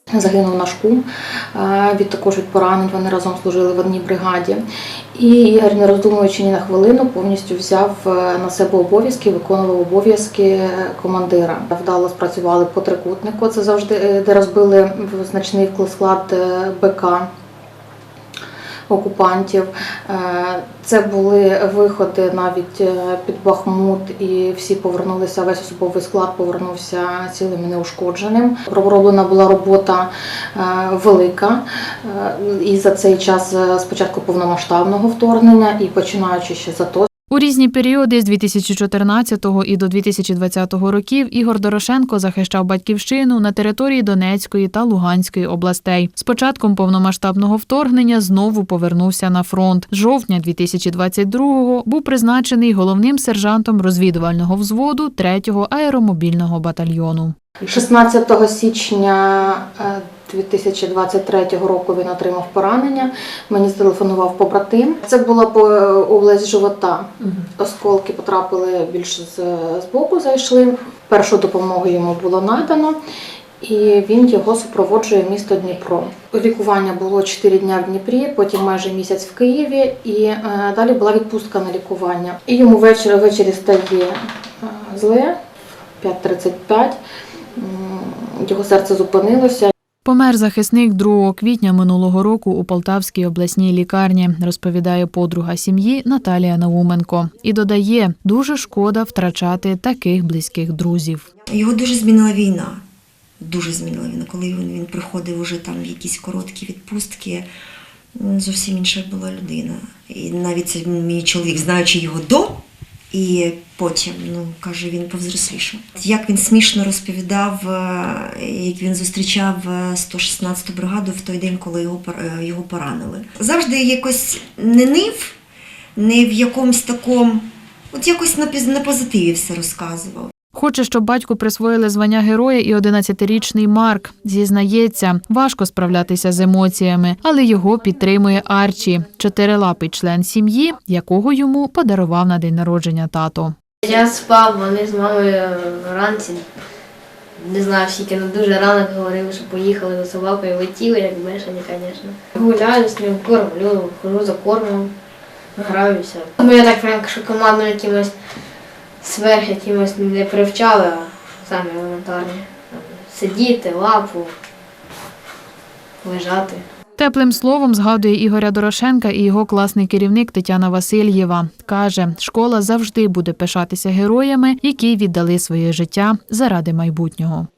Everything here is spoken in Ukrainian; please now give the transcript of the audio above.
Загинув наш кум е, від також від поранень. Вони разом служили в одній бригаді. І Ігор, не роздумуючи ні на хвилину, повністю взяв е, на себе обов'язки, виконував обов'язки командира. Вдало спрацювали по трикутнику. Це завжди е, де розбили значний склад е, БК окупантів. Е, Це були виходи навіть е, під Бахмут, і всі повернулися. Весь особовий склад повернувся цілим і неушкодженим. Пророблена була робота е, велика, і за цей час спочатку повномасштабного вторгнення, і починаючи ще за то. У різні періоди з 2014 і до 2020 років Ігор Дорошенко захищав батьківщину на території Донецької та Луганської областей. З початком повномасштабного вторгнення знову повернувся на фронт. З жовтня 2022-го був призначений головним сержантом розвідувального взводу 3-го аеромобільного батальйоону. 16 січня е, 2023 року він отримав поранення. Мені зателефонував побратим. Це була е, область живота. Осколки потрапили більше з, з боку, зайшли. Першу допомогу йому було надано. І він його супроводжує місто Дніпро. Лікування було 4 дня в Дніпрі, потім майже місяць в Києві, і е, далі була відпустка на лікування. І йому ввечері, ввечері стає е, зле, 5.35. М, Його серце зупинилося. Помер захисник 2 квітня минулого року у Полтавській обласній лікарні, розповідає подруга сім'ї Наталія Науменко. І додає, дуже шкода втрачати таких близьких друзів. Його дуже змінила війна. Дуже змінила війна. Коли він, він приходив уже там в якісь короткі відпустки, зовсім інша була людина. І навіть мій чоловік, знаючи його до, і потім, ну каже, він повзрослішав. Як він смішно розповідав, е, як він зустрічав е, 116-ту бригаду в той день, коли його, е, його поранили. Завжди якось не нив, не в якомусь такому, от якось на позитиві все розказував. Хоче, щоб батьку присвоїли звання героя і 11-річний Марк. Зізнається, важко справлятися з емоціями, але його підтримує Арчі, чотирилапий член сім'ї, якого йому подарував на день народження тато. Я спав, вони з мамою вранці. Не знаю, скільки, але дуже рано говорили, що поїхали за собакою, летіли, як бешені, звісно. Гуляю з ним, кормлю, хожу за кормом, граюся. Ми так прям що командно якимось сверх якимось не привчали, а самі елементарні. Сидіти, лапу, лежати. Теплим словом згадує Ігоря Дорошенка і його класний керівник Тетяна Васильєва. Каже, школа завжди буде пишатися героями, які віддали своє життя заради майбутнього.